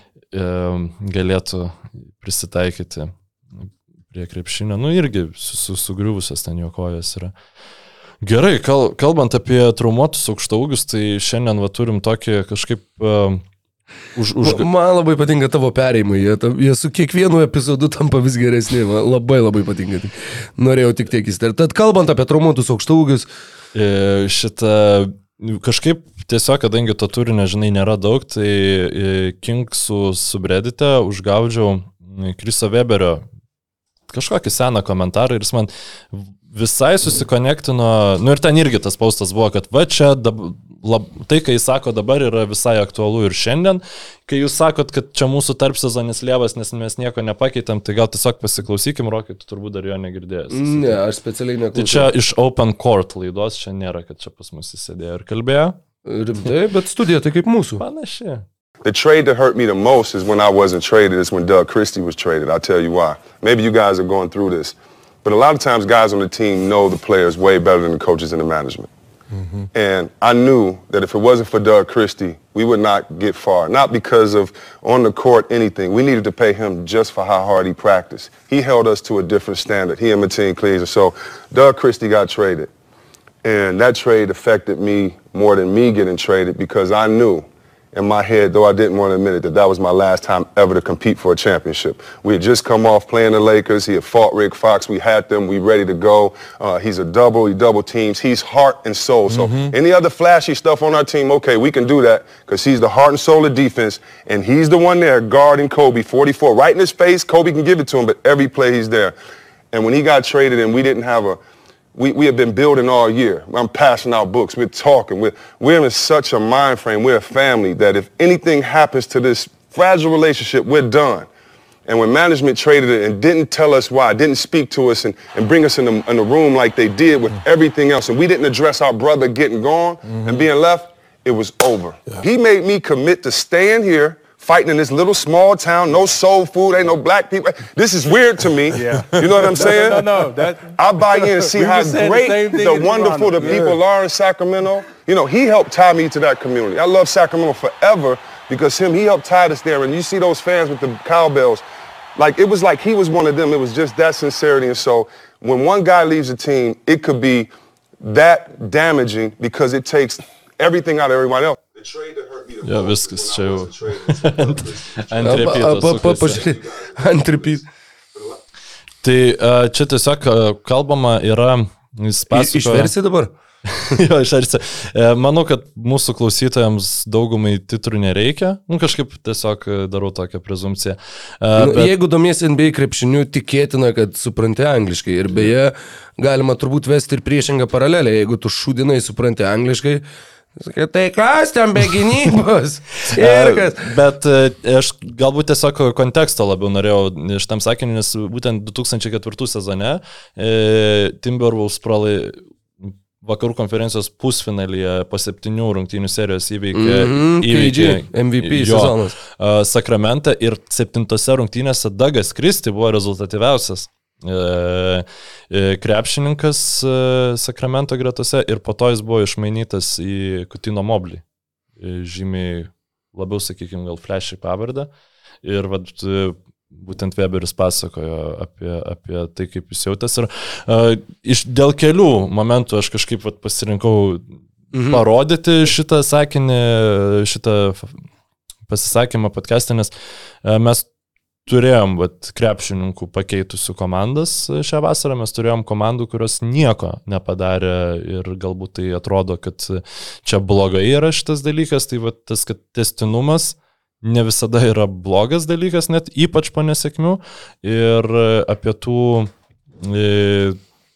e, galėtų prisitaikyti prie krepšinio. Nu, irgi sugriuvusios ten jo kojas yra. Gerai, kal, kalbant apie traumuotus aukštaugius, tai šiandien va, turim tokį kažkaip... Uh, Už, už... Man labai patinka tavo perėjimai, jie, jie su kiekvienu epizodu tampa vis geresni, man labai labai patinka. Norėjau tik tiek įsiterti. Tad kalbant apie traumuotus aukštaugius. E, šitą kažkaip tiesiog, kadangi to turinio, žinai, nėra daug, tai e, Kingsų subredite užgaudžiau Kriso Weberio kažkokį seną komentarą ir jis man visai susikonektino, nu ir ten irgi tas paustas buvo, kad va čia dab, lab, tai, kai jis sako dabar, yra visai aktualu ir šiandien. Kai jūs sakot, kad čia mūsų tarp sezonis lievas, nes mes nieko nepakeitėm, tai gal tiesiog pasiklausykim, Rokai, tu turbūt dar jo negirdėjęs. Ne, aš specialiai neklausiau. Tai čia iš Open Court laidos, čia nėra, kad čia pas mus įsėdėjo ir kalbėjo. Rimtai, bet studija tai kaip mūsų. Panašiai. The trade that hurt me the most is when I wasn't traded, is when Doug Christie was traded. I'll tell you why. Maybe you guys are going through this. But a lot of times, guys on the team know the players way better than the coaches and the management. Mm-hmm. And I knew that if it wasn't for Doug Christie, we would not get far. Not because of on the court anything. We needed to pay him just for how hard he practiced. He held us to a different standard. He and Mateen Cleaves. So Doug Christie got traded. And that trade affected me more than me getting traded because I knew in my head, though I didn't want to admit it, that that was my last time ever to compete for a championship. We had just come off playing the Lakers. He had fought Rick Fox. We had them. We ready to go. Uh, he's a double. He double teams. He's heart and soul. So mm-hmm. any other flashy stuff on our team, okay, we can do that because he's the heart and soul of defense, and he's the one there guarding Kobe, 44, right in his face. Kobe can give it to him, but every play he's there. And when he got traded and we didn't have a we, we have been building all year. I'm passing out books. We're talking. We're, we're in such a mind frame. We're a family that if anything happens to this fragile relationship, we're done. And when management traded it and didn't tell us why, didn't speak to us and, and bring us in the, in the room like they did with everything else, and we didn't address our brother getting gone mm-hmm. and being left, it was over. Yeah. He made me commit to staying here fighting in this little small town, no soul food, ain't no black people. This is weird to me. Yeah. You know what I'm saying? No, no, no. That, I buy in and see We how just said the great, the in wonderful the people Yeah. are in Sacramento. You know, he helped tie me to that community. I love Sacramento forever because him, he helped tie us there. And you see those fans with the cowbells. Like, it was like he was one of them. It was just that sincerity. And so when one guy leaves a team, it could be that damaging because it takes everything out of everybody else. The trade Jo, viskas is čia jau. wasn't traded. Ant Pa- repito pa- pa- sukasi. pažiūrėk, Ant repeat. Tai čia tiesiog kalbama yra, pasakoja. Išversi dabar? jo, išversi. E, Manau, kad mūsų klausytojams daugumai titrų nereikia. Nu, kažkaip tiesiog e, darau tokią prezumciją. E, Nu, bet- Jeigu domiesi NBA krepšiniu, tikėtina, kad supranti angliškai. Ir beje, galima turbūt vesti ir priešingą paralelę. Jeigu tu šūdinai supranti angliškai, sakai, tai kas ten be gynybos? Ir kas? E, Bet e, aš galbūt tiesiog konteksto labiau norėjau iš tam sakiniu, nes būtent 2004 sezone e, Timberwolves pralai vakarų konferencijos pusfinalyje po septynių rungtynių serijos įveikė, Mhm, KG, MVP sezonas. e, Sakramentą ir septintose rungtynėse Dagas Kristi buvo rezultatyviausias. E, e, krepšininkas e, Sakramento gretose ir po to jis buvo išmainytas į Kutino Moblį. Žymiai labiau, sakykime, gal flashy pavardę. Ir vat, būtent Weberis pasakojo apie, apie tai, kaip jis jautėsi. Ir uh, iš, dėl kelių momentų aš kažkaip vat, pasirinkau mhm. parodyti šitą sakinį, šitą pasisakymą podcast'e, nes uh, mes turėjom vat, krepšininkų pakeitusių komandas šią vasarą, mes turėjom komandų, kurios nieko nepadarė ir galbūt tai atrodo, kad čia blogai yra šitas dalykas, tai vat, tas, kad testinumas ne visada yra blogas dalykas, net ypač po nesėkmių. Ir apie tų e,